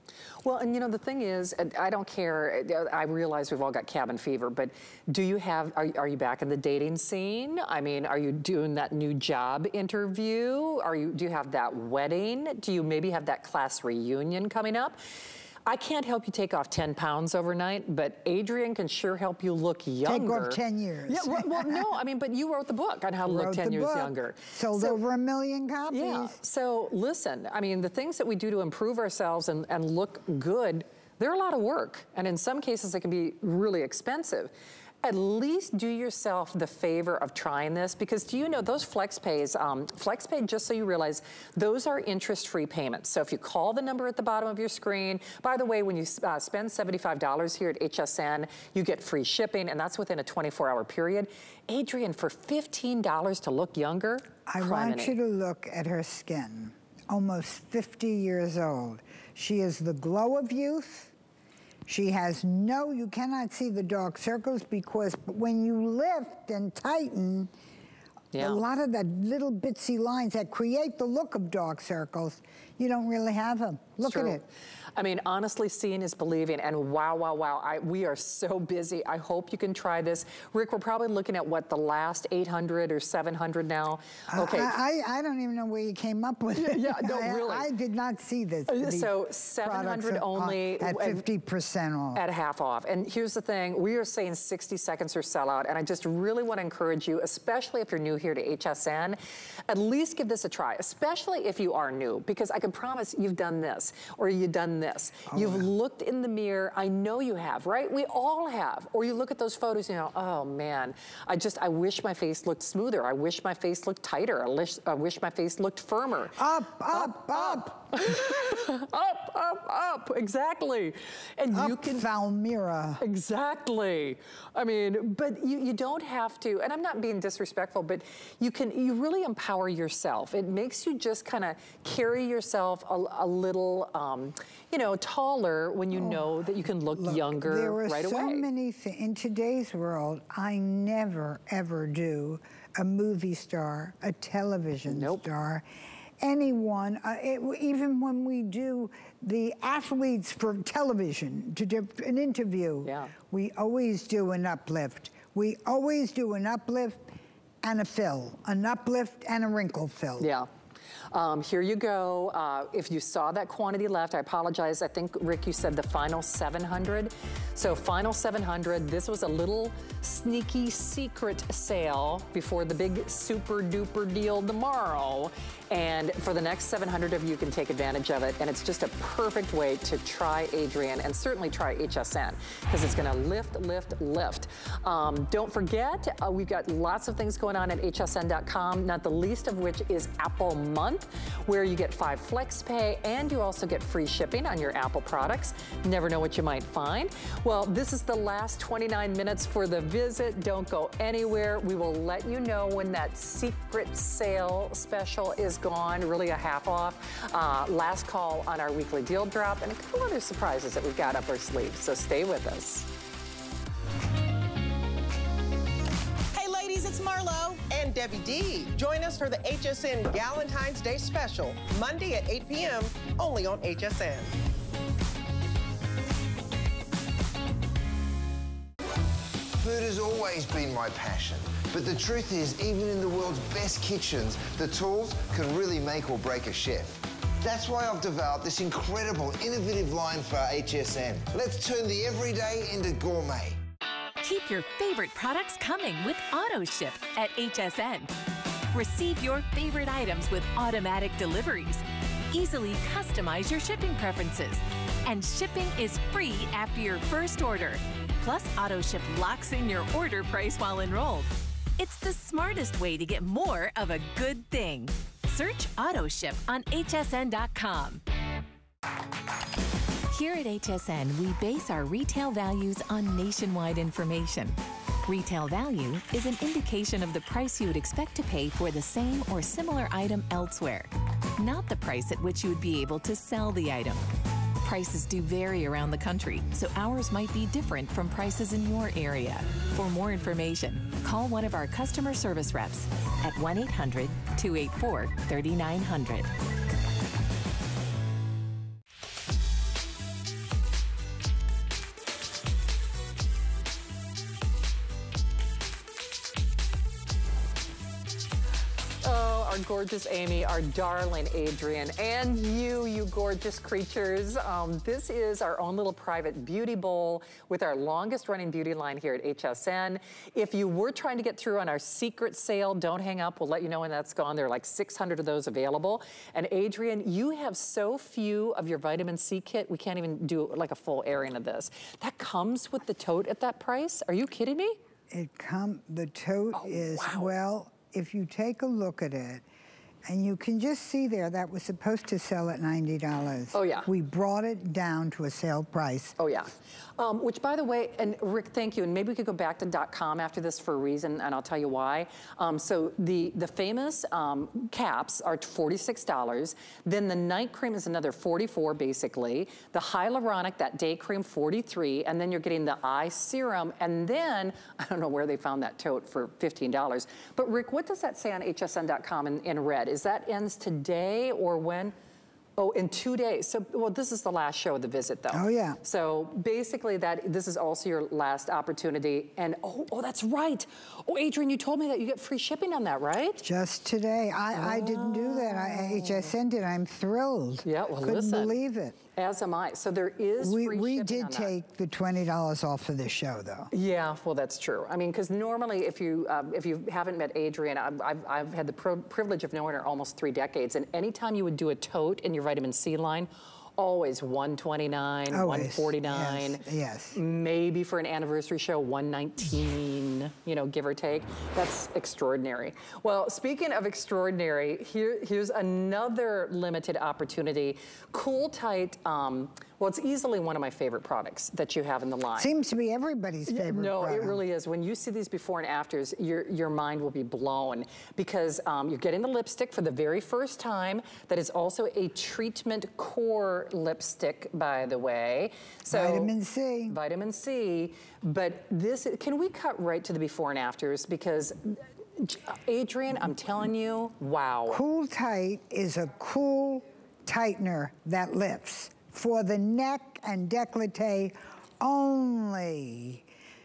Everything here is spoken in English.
Well, and you know, the thing is, I don't care, I realize we've all got cabin fever, but do you have, are, are you back in the dating scene? I mean, are you doing that new job interview? Are you, do you have that wedding? Do you maybe have that class reunion coming up? I can't help you take off 10 pounds overnight, but Adrienne can sure help you look younger. Take off 10 years. Yeah, well, well no, I mean, but you wrote the book on how to look 10 years book. younger. Sold so, over a million copies. Yeah, so listen, I mean, the things that we do to improve ourselves and, and look good, they're a lot of work. And in some cases, it can be really expensive. At least do yourself the favor of trying this because do you know those flex pays, um, flex pay, just so you realize, those are interest-free payments. So if you call the number at the bottom of your screen, by the way, when you uh, spend $75 here at HSN, you get free shipping and that's within a 24-hour period. Adrienne, for $15 to look younger, I want you to look at her skin, almost 50 years old. She is the glow of youth, she has no, you cannot see the dark circles because when you lift and tighten, yeah. a lot of the little bitsy lines that create the look of dark circles, you don't really have them. Look at it. I mean, honestly, seeing is believing. And wow, wow, wow, I, we are so busy. I hope you can try this. Rick, we're probably looking at what, the last 800 or 700 now? Okay. I, I, I don't even know where you came up with it. Yeah, no, really. I, did not see this. Uh, so 700 uh, only. At 50% off. At half off. And here's the thing, we are saying 60 seconds or sell out. And I just really want to encourage you, especially if you're new here to HSN, at least give this a try, especially if you are new, because I can promise you've done this or you've done this. Oh, You've yeah. looked in the mirror. I know you have, right? We all have. Or you look at those photos, you know, oh man, I just, I wish my face looked smoother. I wish my face looked tighter. I wish, I wish my face looked firmer. Up, up, up. up. up, up, up, exactly. And up, you can- Valmira. Exactly. I mean, but you, you don't have to, and I'm not being disrespectful, but you can, you really empower yourself. It makes you just kind of carry yourself a, a little, um, you know, taller when you oh, know that you can look, look younger there are right so away. many things, in today's world, I never ever do a movie star, a television nope. star, anyone, uh, it, even when we do the athletes for television, to do an interview, yeah. we always do an uplift. We always do an uplift and a fill, an uplift and a wrinkle fill. Yeah. Um, here you go. Uh, if you saw that quantity left, I apologize. I think, Rick, you said the final 700. So final 700, this was a little sneaky secret sale before the big super duper deal tomorrow. And for the next 700 of you can take advantage of it. And it's just a perfect way to try Adrienne and certainly try HSN because it's gonna lift, lift, lift. Um, don't forget, uh, we've got lots of things going on at hsn.com, not the least of which is Apple Month, where you get five flex pay and you also get free shipping on your Apple products. Never know what you might find. Well, this is the last 29 minutes for the visit. Don't go anywhere. We will let you know when that secret sale special is gone, really a half off. Uh, last call on our weekly deal drop and a couple other surprises that we've got up our sleeve. So stay with us. Debbie D. Join us for the HSN Valentine's Day special, Monday at 8 p.m., only on HSN. Food has always been my passion. But the truth is, even in the world's best kitchens, the tools can really make or break a chef. That's why I've developed this incredible, innovative line for HSN. Let's turn the everyday into gourmet. Keep your favorite products coming with AutoShip at HSN. Receive your favorite items with automatic deliveries. Easily customize your shipping preferences. And shipping is free after your first order. Plus, AutoShip locks in your order price while enrolled. It's the smartest way to get more of a good thing. Search AutoShip on hsn.com. Here at HSN, we base our retail values on nationwide information. Retail value is an indication of the price you would expect to pay for the same or similar item elsewhere, not the price at which you would be able to sell the item. Prices do vary around the country, so ours might be different from prices in your area. For more information, call one of our customer service reps at 1 800 284 3900. Gorgeous Amy, our darling Adrienne, and you, you gorgeous creatures. Um, this is our own little private beauty bowl with our longest running beauty line here at HSN. If you were trying to get through on our secret sale, don't hang up. We'll let you know when that's gone. There are like 600 of those available. And Adrienne, you have so few of your vitamin C kit, we can't even do like a full airing of this. That comes with the tote at that price? Are you kidding me? It come, the tote Oh, is, wow. well, if you take a look at it, and you can just see there that was supposed to sell at $90. Oh, yeah. We brought it down to a sale price. Oh, yeah. Um, which, by the way, and Rick, thank you. And maybe we could go back to dot .com after this for a reason, and I'll tell you why. Um, so the the famous um, caps are $46. Then the night cream is another 44, basically. The hyaluronic, that day cream, 43. And then you're getting the eye serum. And then, I don't know where they found that tote for $15. But Rick, what does that say on hsn.com in, in red? Is that ends today or when? Oh, in two days. So, well, this is the last show of the visit, though. Oh, yeah. So basically, that this is also your last opportunity. And oh, oh, that's right. Oh, Adrienne, you told me that you get free shipping on that, right? Just today. I, I didn't do that. I, HSN oh. did. I'm thrilled. Yeah, well, Couldn't listen. believe it. As am I. So there is We, free we did on that. take the $20 off for this show, though. Yeah, well, that's true. I mean, because normally, if you um, if you haven't met Adrienne, I've, I've, I've had the pro- privilege of knowing her almost three decades, and anytime you would do a tote in your vitamin C line, always 129, Always. 149. Yes, yes. Maybe for an anniversary show, 119. You know, give or take. That's extraordinary. Well, speaking of extraordinary, here here's another limited opportunity. Cool Tight. Um, well, it's easily one of my favorite products that you have in the line. Seems to be everybody's favorite No, product. it really is. When you see these before and afters, your, your mind will be blown because um, you're getting the lipstick for the very first time. That is also a treatment core lipstick, by the way. So Vitamin C. Vitamin C. But this, can we cut right to the before and afters? Because Adrienne, I'm telling you, wow. Cool Tight is a cool tightener that lifts for the neck and décolleté only.